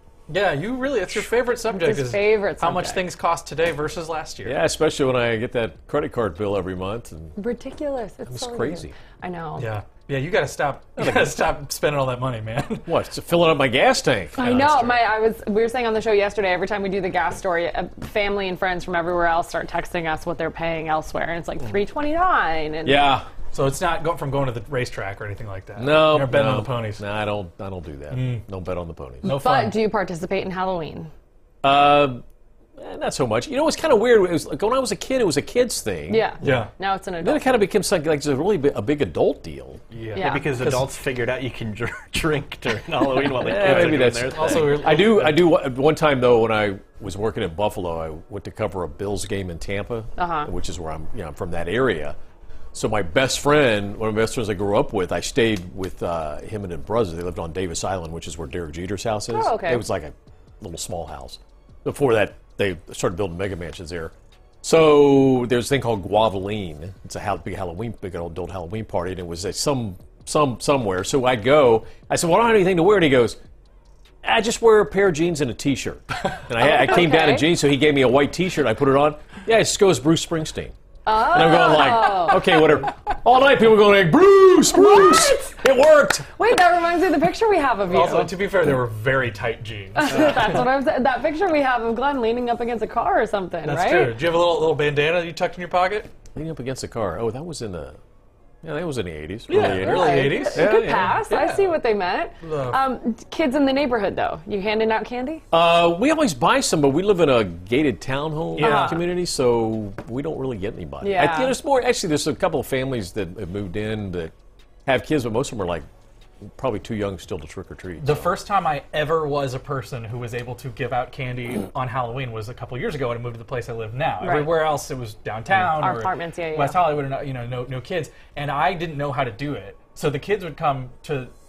Yeah, you really, that's your favorite subject. his is favorite How much subject. things cost today versus last year. Yeah, especially when I get that credit card bill every month. And Ridiculous. It's so weird. crazy. I know. Yeah. Yeah, you gotta stop. You gotta stop spending all that money, man. what? It's filling up my gas tank. I know. My, I was. We were saying on the show yesterday. Every time we do the gas story, uh, family and friends from everywhere else start texting us what they're paying elsewhere, and it's like three twenty nine. And Yeah. So it's not go- from going to the racetrack or anything like that. No. You're betting no, on the ponies. No, I don't. I don't do that. Don't bet on the ponies. No but fun. do you participate in Halloween? Uh, eh, not so much. You know, it's kind of weird. It was like when I was a kid, it was a kids thing. Yeah. Yeah. Now it's an Then it adult. kind of becomes like, like it's a really bi- a big adult deal. Yeah. Because adults figured out you can dr- drink during Halloween while the kids Yeah, are Eh, maybe doing that's their thing. Also, we're- I do. I do. One time though, when I was working in Buffalo, I went to cover a Bills game in Tampa, Uh-huh. which is where I'm. You know, I'm from that area. So my best friend, one of my best friends I grew up with, I stayed with uh, him and his brothers. They lived on Davis Island, which is where Derek Jeter's house is. Oh, okay. It was like a little small house. Before that, they started building mega mansions there. So there's a thing called Guavaline. It's a ha- big Halloween, big old adult Halloween party, and it was at some, some, somewhere. So I go. I said, "Well, I don't have anything to wear," and he goes, I just wear a pair of jeans and a T-shirt. And I, I came down in Okay. jeans, so he gave me a white T-shirt. I put it on. Yeah, it just goes Bruce Springsteen. Oh. And I'm going like, okay, whatever. All night people going like, Bruce, Bruce. It worked. Wait, that reminds me of the picture we have of you. also, to be fair, they were very tight jeans. That's what I'm saying. That picture we have of Glenn leaning up against a car or something, That's right? true. Do you have a little little bandana you tucked in your pocket? Leaning up against the car. Oh, that was in the, yeah, that was in Oh, the 80s. Yeah, early 80s. early Like, 80s. It Yeah, could yeah. pass. I Yeah. see what they meant. Love. Um, kids in the neighborhood, though. You handing out candy? Uh, we always buy some, but we live in a gated townhome Yeah. community, so we don't really get anybody. Yeah. I think there's more. Actually, there's a couple of families that have moved in that have kids, but most of them are like probably too young still to trick or treat. The first time I ever was a person who was able to give out candy on Halloween was a couple years ago when I moved to the place I live now. Right. Everywhere else, it was downtown, Our or apartments, yeah, yeah, West yeah. Hollywood, and uh, you know, no, no kids. And I didn't know how to do it, so the kids would come to. uh,